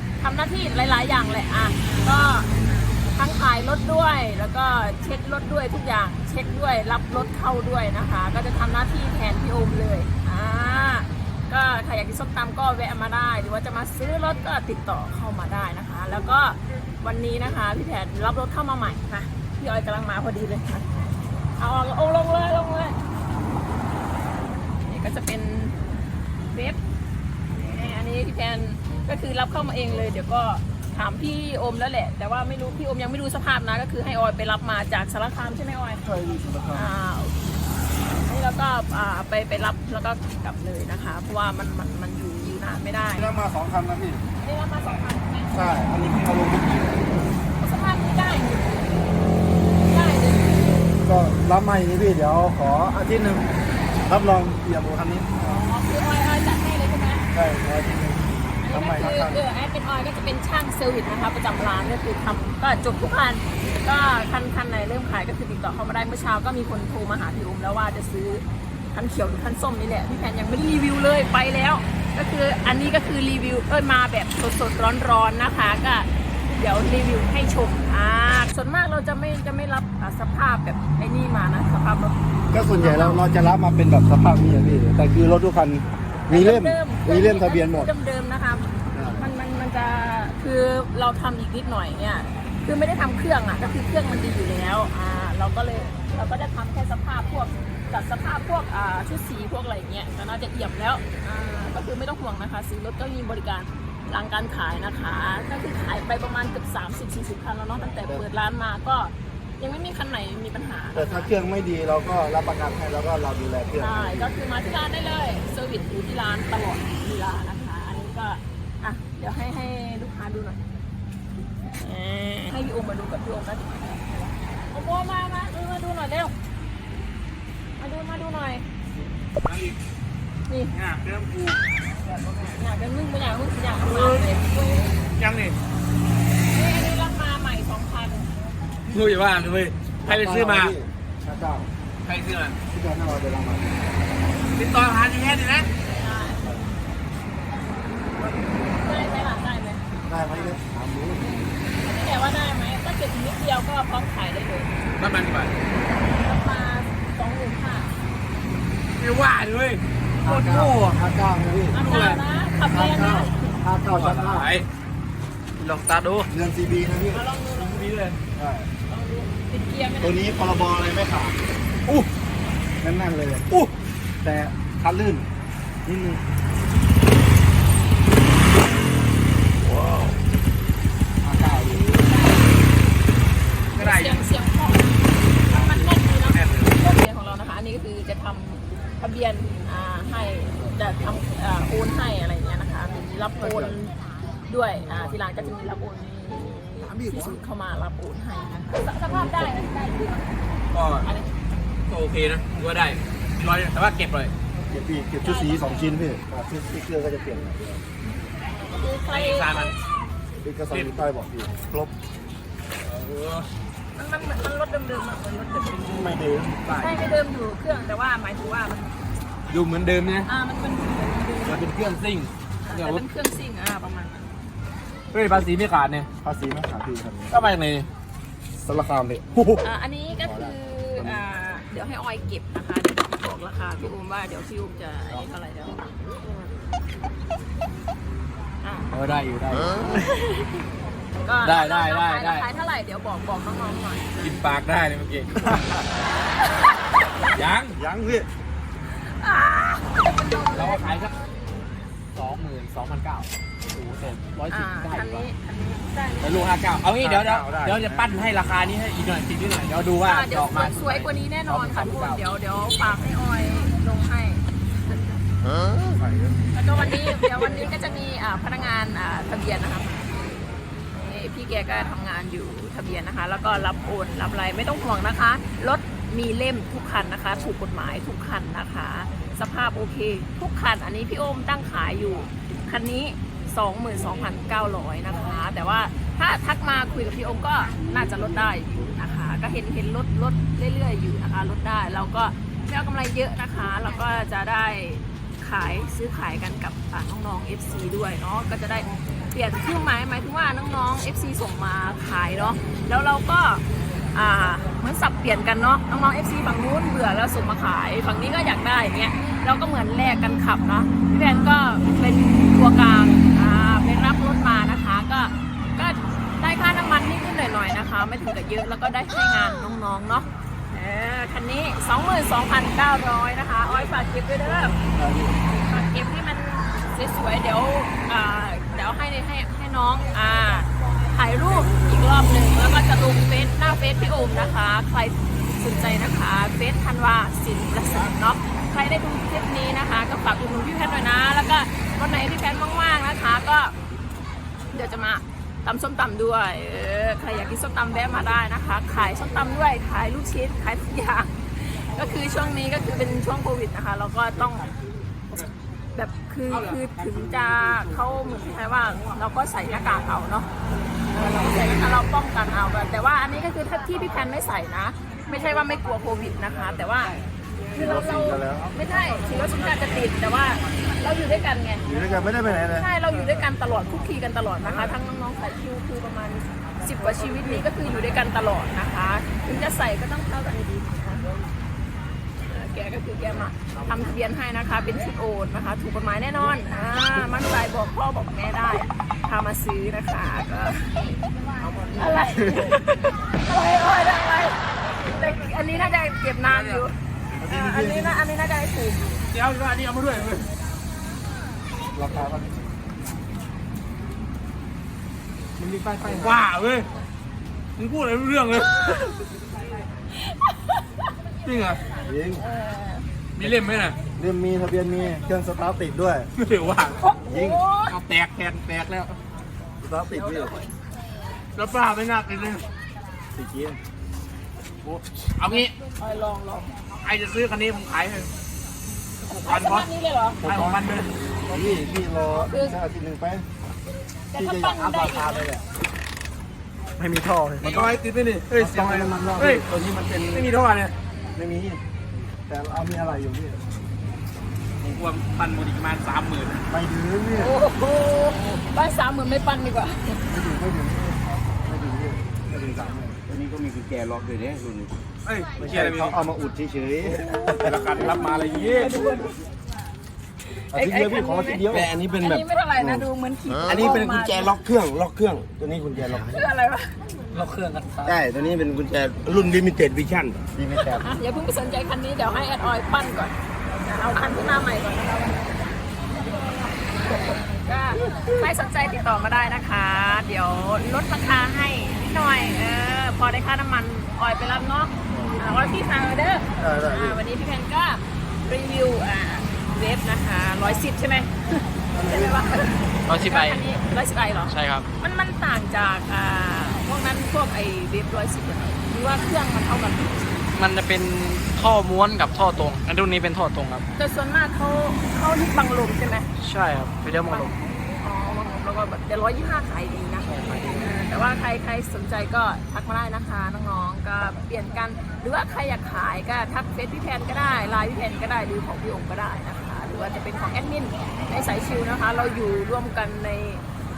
ทำหน้าที่หลาย ๆ อย่างแหละอะก็ ทั้งขายรถด้วย แล้วก็เช็ครถด้วยทุกอย่าง เช็คด้วยรับรถเข้าด้วยนะคะ ก็จะทำหน้าที่แทนพี่โอมเลยอ่าก็ใครอยากกินส้มตำก็แวะมาได้ หรือว่าจะมาซื้อรถก็ติดต่อเข้ามาได้นะคะ แล้วก็วันนี้นะคะพี่แผนรับรถเข้ามาใหม่ค่ะพี่ออยกำลังมาพอดีเลยค่ะเอาเอาเอาลงเลยลงเลยนี่ก็จะเป็นเว็บอันนี้พี่แผนก็คือรับเข้ามาเองเลย เดี๋ยวก็ ถามพี่โอมแล้วแหละ แต่ว่าไม่รู้พี่โอมยังไม่รู้สภาพนะ ก็คือให้ออยไปรับมาจากสารคามใช่ไหมออยใช่ดีสุดนะครับอ่านี่แล้วก็อ่าไปไปรับแล้วก็กลับเลยนะคะ เพราะว่ามันมันมันอยู่อยู่นานไม่ได้แล้วมาสองคันนะพี่นี่รับมาสองพันใช่ไหมใช่ อันนี้เพิ่งเอาลงเมื่อกี้สภาพนี้ได้อยู่ได้เลยก็รับมาอย่างนี้พี่เดี๋ยวขออาทิตย์หนึ่งรับรองเหยียบหัวคันนี้อ๋อคือออยออยจัดให้เลยใช่ไหมใช่ขออาทิตย์ ก็งคือคันเออแอดเป็นออยก็จะเป็นช่างเซอร์วิสนะคะประจำร้านก็คือทำก็จบทุกคันก็คันคันไหนเริ่มขายก็คือติดต่อเข้ามาได้เมื่อเช้าก็มีคนโทรมาหาพี่อุ้มแล้วว่าจะซื้อคันเขียวหรือคันส้มนี่แหละพี่แพนยังไม่ได้รีวิวเลยไปแล้ว ก็คืออันนี้ก็คือรีวิวเอ้ยมาแบบสดๆร้อนๆนะคะก็เดี๋ยวรีวิวให้ชมอ่าส่วนมากเราจะไม่จะไม่รับอ่าสภาพแบบไอ้นี่มานะสภาพรถก็ส่วนใหญ่เราเราจะรับมาเป็นแบบสภาพนี้อะพี่แต่คือรถทุกคันมีเล่มดิๆมีเล่มทะเบียนหมดเดิมๆนะคะมันมันมัน จะคือเราทำอีกนิดหน่อยเนี่ยคือไม่ได้ทำเครื่องอะก็คือเครื่องมันดีอยู่แล้วอ่าเราก็เลยเราก็จะทำแค่สภาพพวกจัดสภาพพวกอ่าชุดสีพวกอะไรอย่างเงี้ยก็น่าจะเอี่ยมแล้วอ่าก็คือไม่ต้องห่วงนะคะซื้อรถก็มีบริการหลังการขายนะคะก็คือขายไปประมาณเกือบ30 40คันแล้วเนาะตั้งแต่เปิดร้านมาก็ยังไม่มีคันไหนมีปัญหา แต่ถ้าเครื่องไม่ดีเราก็รับประกันให้แล้วก็เราดูแลเครื่องใช่ก็คือมาที่ร้านได้เลยเซอร์วิสอยู่ที่ร้านตลอดเวลานะคะ อันนี้ก็อะ เดี๋ยวให้ให้ลูกค้าดูหน่อยเอ่อให้พี่โอมมาดูกับพี่โอมนะโอมมามาดูมาดูหน่อยเร็ว มาดูมาดูหน่อยนี่งามเริ่มกูอยากเป็นมึงไม่อยากมึงสิอยากทำงานเลยนี่ยังนี่อันนี้รับมาใหม่สองพันดูอย่าว่าเลยใครไปซื้อมาชาเจ้าใครซื้อมาที่จะให้เราไปรับมาติดต่อหาที่แท้เลยนะ ได้ได้ไหมล่ะได้ไหม ได้ไหมเนี่ยถามดู ไม่แต่ว่าได้ไหมก็เก็บนิดเดียวก็พร้อมขายได้เลย น้ำมันกี่บาท รับมาสองหมื่นห้า ไม่ว่าเลยโคตรโง่อะ ชาเจ้านะพี่ อาจารย์นะขับแรงนะ ชาเจ้าชาเจ้า ไปล องตาดูเรือนซีบีนะพี่มาลองดูลองดูนี่เลยใช่ลองดูติดเกียร์ไหมตัวนะนี้พรบอะไรไม่ขาดอู้แน่นๆเลยอู้แต่คันลื่นนิดนึงว้าวอาเก้าดีไม่ได้เสียงเสียงเพราะมันแน่นดีเนาะแน่นเลยทะเบียนของเรานะคะอันนี้ก็คือจะทำทะเบียนอ่าให้จะทำอ่าโอนให้อะไรอย่างเงี้ยนะคะมีรับโอน ด้วยอ่าที่ร้านก็จะมีรับโอนมีที่สุดเข้ามารับโอนให้นะคะสภาพได้นะได้ดีเนาะก็อันนี้ก็โอเคนะถือว่าได้ร้อยแต่ว่าเก็บเลยเก็บพี่เก็บชุดสีสองชิ้นพี่อ่าชุดสติ๊กเกอร์ก็จะเปลี่ยนหน่อยเดียวคือใครเอกสารมันเอกสารอยู่ใต้บอกพี่ครบเออมันมันมันรถเดิมๆอะเหมือนรถเดิมไม่เดิมได้ๆใช่ไม่เดิมอยู่เครื่องแต่ว่าหมายถึงว่ามันดูเหมือนเดิมนะอ่ามันเป็นมันเป็นเครื่องซิ่งแต่เป็นเครื่องซิ่งอ่าประมาณนั้นเฮ้ยภาษีไม่ขาดเนี่ยภาษีไม่ขาดพี่คันนี้ก็มาจากไหนสารคามเลยอ่าอันนี้ก็คืออ่าเดี๋ยวให้ออยเก็บนะคะเดี๋ยวบอกราคาพี่อุ้มว่าเดี๋ยวพี่อุ้มจะอันนี้เท่าไหร่เดี๋ยวอ่าเออได้อยู่ได้อยู่ ก็ได้ได้ได้ราคาได้ ราคาเท่าไหร่เดี๋ยวบอกบอกน้องๆหน่อยกินปากได้เลยเมื่อกี้ ยังยังพี่เราก็ขายสัก สองหมื่นสองพันเก้าโอ้โหเต็มร้อยสิอ่าบได้คันอยู่นี้วะอันนี้ได้ไหมแล้วลูกห้าเก้าเอางี้เดี๋ยวเดี๋ยวเดี๋ยวจะปั้นให้ราคานี้ให้อีกหน่อยติดนิดหน่อยเดี๋ยวดูว่าอ่าเดี๋ยวออกมาสวยกว่านี้แน่นอนค่ะทุกคนเดี๋ยวเดี๋ยวฝากให้ออยลงให้แล้วก็วันนี้เดี๋ยววันนี้ก็จะมีอ่าพนักงานอ่าทะเบียนนะคะนี่พี่แกก็ทำงานอยู่ทะเบียนนะคะ แล้วก็รับโอนรับอะไรไม่ต้องห่วงนะคะรถมีเล่มทุกคันนะคะ ถูกกฎหมายทุกคันนะคะ สภาพโอเค ทุกคันอันนี้พี่โอมตั้งขายอยู่ คันนี้ 22,900 นะคะ แต่ว่าถ้าทักมาคุยกับพี่โอมก็น่าจะลดได้อยู่นะคะ ก็เห็นเห็นลดลดเรื่อยๆอยู่นะคะลดได้เราก็ไม่เอากำไรเยอะนะคะเราก็จะได้ขายซื้อขายกันกับน้องๆ FC ด้วยเนาะก็จะได้เปลี่ยนเครื่องหมายหมายถึงว่าน้องๆ FC ส่งมาขายเนาะแล้วเราก็ อ่าเหมือนสับเปลี่ยนกันเนาะน้องๆ FC ฝั่งนู้นเบื่อแล้วส่งมาขายฝั่งนี้ก็อยากได้อย่างเงี้ยเราก็เหมือนแลกกันขับเนาะพี่แพนก็เป็นตัวกลางอ่าไปรับรถมานะคะ ก็ก็ได้ค่าน้ำมันนิดๆหน่อยๆนะคะ ไม่ถึงกับเยอะแล้วก็ได้ให้งานน้องๆเนาะเออคันนี้ 22,900 นะคะอ้อยฝากเก็บด้วยเด้อฝากเก็บให้มันสวยๆเดี๋ยวอ่าเดี๋ยวให้ให้ให้น้องอ่า ถ่ายรูปอีกรอบหนึ่งแล้วก็จะลงเฟซหน้าเฟซพี่โอมนะคะ ใครสนใจนะคะเฟซธันวาสินประเสริฐเนาะใครได้ดูคลิปนี้นะคะ ก็ฝากอุดหนุนพี่แพทย์ด้วยนะ แล้วก็วันไหนพี่แพทย์ว่างๆนะคะ ก็เดี๋ยวจะมาตำส้มตำด้วยเออใครอยากกินส้มตำแวะมาได้นะคะ ขายส้มตำด้วยขายลูกชิ้นขายทุกอย่างก็คือช่วงนี้ก็คือเป็นช่วงโควิดนะคะ เราก็ต้อง คือคือถึงจะเขาเหมือนคล้ายๆว่า เราก็ใส่หน้ากากเอาเนาะเออเราก็ใส่หน้ากากเราป้องกันเอาแต่ว่าอันนี้ก็คือถ้าที่พี่แพนไม่ใส่นะ ไม่ใช่ว่าไม่กลัวโควิดนะคะ แต่ว่าคือเราเราไม่ใช่ถือว่าชินการจะติดแต่ว่าเราอยู่ด้วยกันไงอยู่ด้วยกันไม่ได้ไปไหนเลยใช่เราอยู่ด้วยกันตลอดคุกคีกันตลอดนะคะ ทั้งน้องๆสายคิวคือประมาณ10กว่าชีวิตนี้ก็คืออยู่ด้วยกันตลอดนะคะ ถึงจะใส่ก็ต้องเข้ากันดีๆนะคะเอ่อ แกก็คือแกมาทำทะเบียนให้นะคะ เป็นชุดโอนนะคะ ถูกกฎหมายแน่นอนอ่ามั่นใจบอกพ่อบอกแม่ได้พามาซื้อนะคะก็อะไร อะไรอะไรอะไรแต่อันนี้น่าจะเก็บนานอยู่อ่ออันนี้นะอันนี้น่าจะให้ถูกอยู่เดี๋ยวอันนี้เอามาด้วยเลยราคาก็มันมีป้ายป้ายว่าเว้ยมึงพูดอะไรไม่รู้เรื่องเลย จริงเหรอยิง เออ มีเล่มไหมน่ะเรียมมีทะเบียนมีเครื่องสตาร์ทติดด้วย ไม่ถือว่ายิงเอาแตกแตกแตกแล้ว สตาร์ทติดพี่แล้วป้าไม่น่าเป็นเลยติดเกียร์โอ้เอางี้เอาลองลองใครจะซื้อคันนี้ผมขายให้หกเอาพันสพอภาพนี้เลยเหรอขายหกพันเลยพี่พี่รอสักอาทิตย์หนึ่งไปแต่พี่ถ้าจะอปั้ยานกอัพได้ราอีคากเลยแหละไม่มีท่อเลยมันก็ให้ติดไปนี่เฮ้ยเสียงอะไรมันรอบเฮ้ยตัวนี้มันเป็นไม่มีท่อเนี่ยไม่มี แต่เอามีอะไรอยู่พี่ผมกลัวปันหมดอีกประมาณสามหมื่นไม่ถึงพี่โอ้โหบ้านสามหมื่นไม่ปั้นดีกว่าไม่ถึงไม่ถึงไม่ถึงพี่ไม่ถึงสามหมื่นตัวนี้ก็มีกุญแจล็อกด้วยเนี่ยรุ่นนี้เฮ้ยไม่ไม่ใช่ใช่อะไรมีเขาเอามาอุดเฉยแต่ละกันรับมาอะไรอย่างงี้ๆ อาทิตย์เดียวพี่ขออาทิตย์เดียวแต่อันนี้เป็นอันแบบ นี้ไม่เท่าไหร่นะดูเหมือนขี่อันนี้เป็นกุญแจล็อกเครื่องล็อกเครื่อง ตัวนี้กุญแจล็อกคืออะไรวะใช่ตัวนี้เป็นกุญแจรุ่น limited vision ดีไม่แตกอะอย่าเพิ่งไปสนใจคันนี้เดี๋ยวให้แอดออยปั้นก่อนเดี๋ยวเอาคันที่มาใหม่ก่อนนะคะก็ใครสนใจติดต่อมาได้นะคะ เดี๋ยวลดราคาให้นิดหน่อยเออพอได้ค่าน้ำมันออยไปรับเนาะอ่าว่าพี่สั่งเด้อได้ได้อ่าวันนี้พี่แพนก็รีวิวอ่า เวฟนะคะร้อยสิบใช่ไหมใช่ไหมวะร้อยสิบไอคันนี้ร้อยสิบไอเหรอ ใช่ครับ มันมันต่างจากอ่าพวกนั้นพวกไอเวฟร้อยสิบยังไงหรือว่าเครื่องมันเท่ากัน มันจะเป็นท่อม้วนกับท่อตรง อันรุ่นนี้เป็นท่อตรงครับ แต่ส่วนมากเขาเขาที่บังลมใช่ไหมใช่ครับไปเดียวมองลงอ๋อบังลมแล้วก็แบบเดี๋ยวร้อยยี่ห้าขายดีนะเออแต่ว่าใครใครสนใจก็ทักมาได้นะคะน้องๆก็เปลี่ยนกัน หรือว่าใครอยากขายก็ทักเฟซพี่แพนก็ได้ไลน์พี่แพนก็ได้หรือของพี่องค์ก็ได้นะคะห รือว่าจะเป็นของแอดมินในสายชิลนะคะ เราอยู่ร่วมกันใน